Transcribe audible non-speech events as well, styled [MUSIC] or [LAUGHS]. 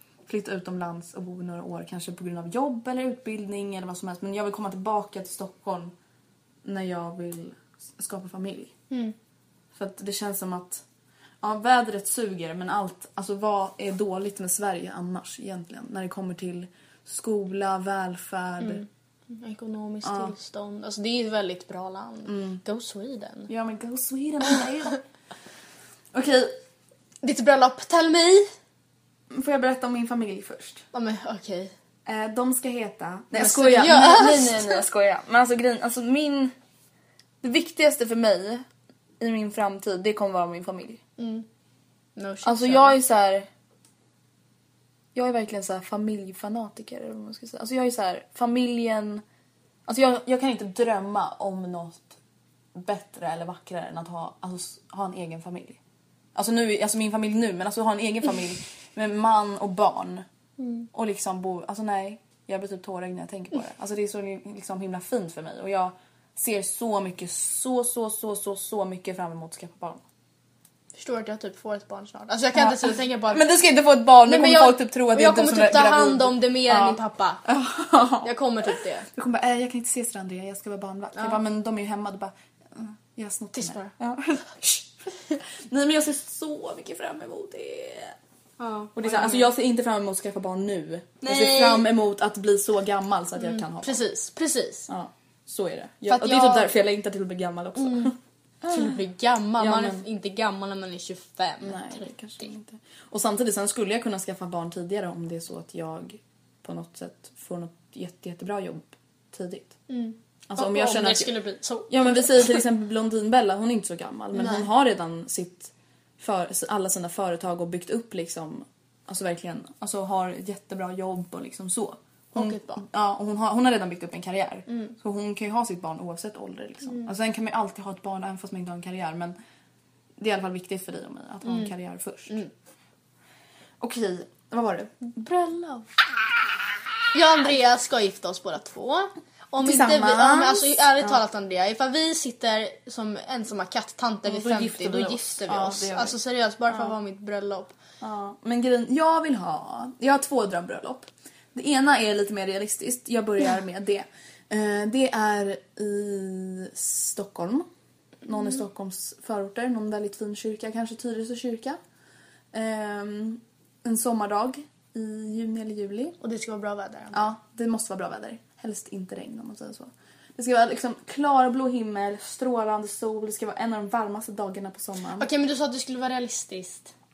flytta utomlands och bo i några år kanske på grund av jobb eller utbildning eller vad som helst. Men jag vill komma tillbaka till Stockholm när jag vill s- skapa familj. För att det känns som att ja, vädret suger men allt, alltså vad är dåligt med Sverige annars egentligen? När det kommer till skola, välfärd. Ekonomiskt tillstånd. Alltså det är ett väldigt bra land. Mm. Go Sweden. Ja men go Sweden alla er. Okej, Ditt bröllop, tell me! får jag berätta om min familj först? Ja, men okej. Eh, de ska heta... Nej jag skojar. skojar. Nej, Alltså, nej, [LAUGHS] nej, nej jag skojar. Men alltså grejen, alltså min... Det viktigaste för mig i min framtid, det kommer vara min familj. No shit, Alltså sir. jag är så här. Jag är verkligen så här familjfanatiker eller vad man ska säga. Alltså jag är så här, familjen... Alltså jag, jag kan inte drömma om något bättre eller vackrare än att ha, alltså, s- ha en egen familj. Alltså, nu, alltså min familj nu, men alltså ha en egen familj med man och barn. Och liksom bo... Alltså nej, jag blir typ tårögd när jag tänker på det. Alltså det är så li- liksom himla fint för mig och jag ser så mycket, så, så, så, så, så mycket fram emot att skaffa barn. Förstår att jag typ får ett barn snart. Alltså jag kan inte sluta tänka på att... Men du ska inte få ett barn, nu Nej, men kommer jag, folk typ tro att jag det är kommer du som typ ta är gravid. hand om det mer än Ja. min [LAUGHS] pappa. Jag kommer typ det. Du kommer bara, äh, jag kan inte ses till Andrea, jag ska vara barnvakt. Jag bara, men de är ju hemma. Du bara, "Eh, jag har snott Tyst henne." Ja. [LAUGHS] Nej men jag ser så mycket fram emot det. Och det är så här, alltså jag ser inte fram emot att skaffa barn nu. Jag Nej. Mm, ser fram emot att bli så gammal så att jag kan ha barn. Precis, precis. Ja, så är det. För Jag, att och det är jag- Mm. typ därför jag längtar till att bli gammal också. Till att bli gammal. Ja, Man men- är inte gammal när man är 25. Nej, det 30. kanske inte. Och samtidigt, sen skulle jag kunna skaffa barn tidigare om det är så att jag på något sätt får något jätte, jättebra jobb tidigt. Alltså om Mm. jag om känner det att... skulle bli så. Ja men vi säger till exempel Blondinbella, hon är inte så gammal men hon har redan sitt för, alla sina företag och byggt upp liksom, alltså verkligen, alltså har ett jättebra jobb och liksom så. Hon, Och ett barn. Ja, och Mm. hon har, hon har redan byggt upp en karriär. Så hon kan ju ha sitt barn oavsett ålder liksom. Alltså sen kan man ju alltid ha ett barn även fast man inte har en karriär men det är i alla fall viktigt för dig och mig att ha en karriär först. Mm. Mm. Okej, vad var det? Bröllop. Jag och Andrea ska gifta oss båda två. Om inte vi, ja, Tillsammans. men alltså, ärligt talat Andrea, ifall vi sitter som ensamma kattanter vid Då 50 gifter då vi oss. gifter vi Ja, oss. det gör vi. Alltså seriöst, bara för att vara mitt bröllop. Ja, men grejen, jag vill ha... Jag har två drömbröllop. Det ena är lite mer realistiskt. Jag börjar med det. Eh, det är i Stockholm. Någon Mm. i Stockholms förorter. Någon väldigt fin kyrka. Kanske Tyresö kyrka. Ehm, en sommardag i juni eller juli. Och det ska vara bra väder. Ja, det måste vara bra väder. Helst inte regn om man säger så. Det ska vara liksom klarblå himmel, strålande sol. Det ska vara en av de varmaste dagarna på sommaren. Okej men du sa att det skulle vara realistiskt.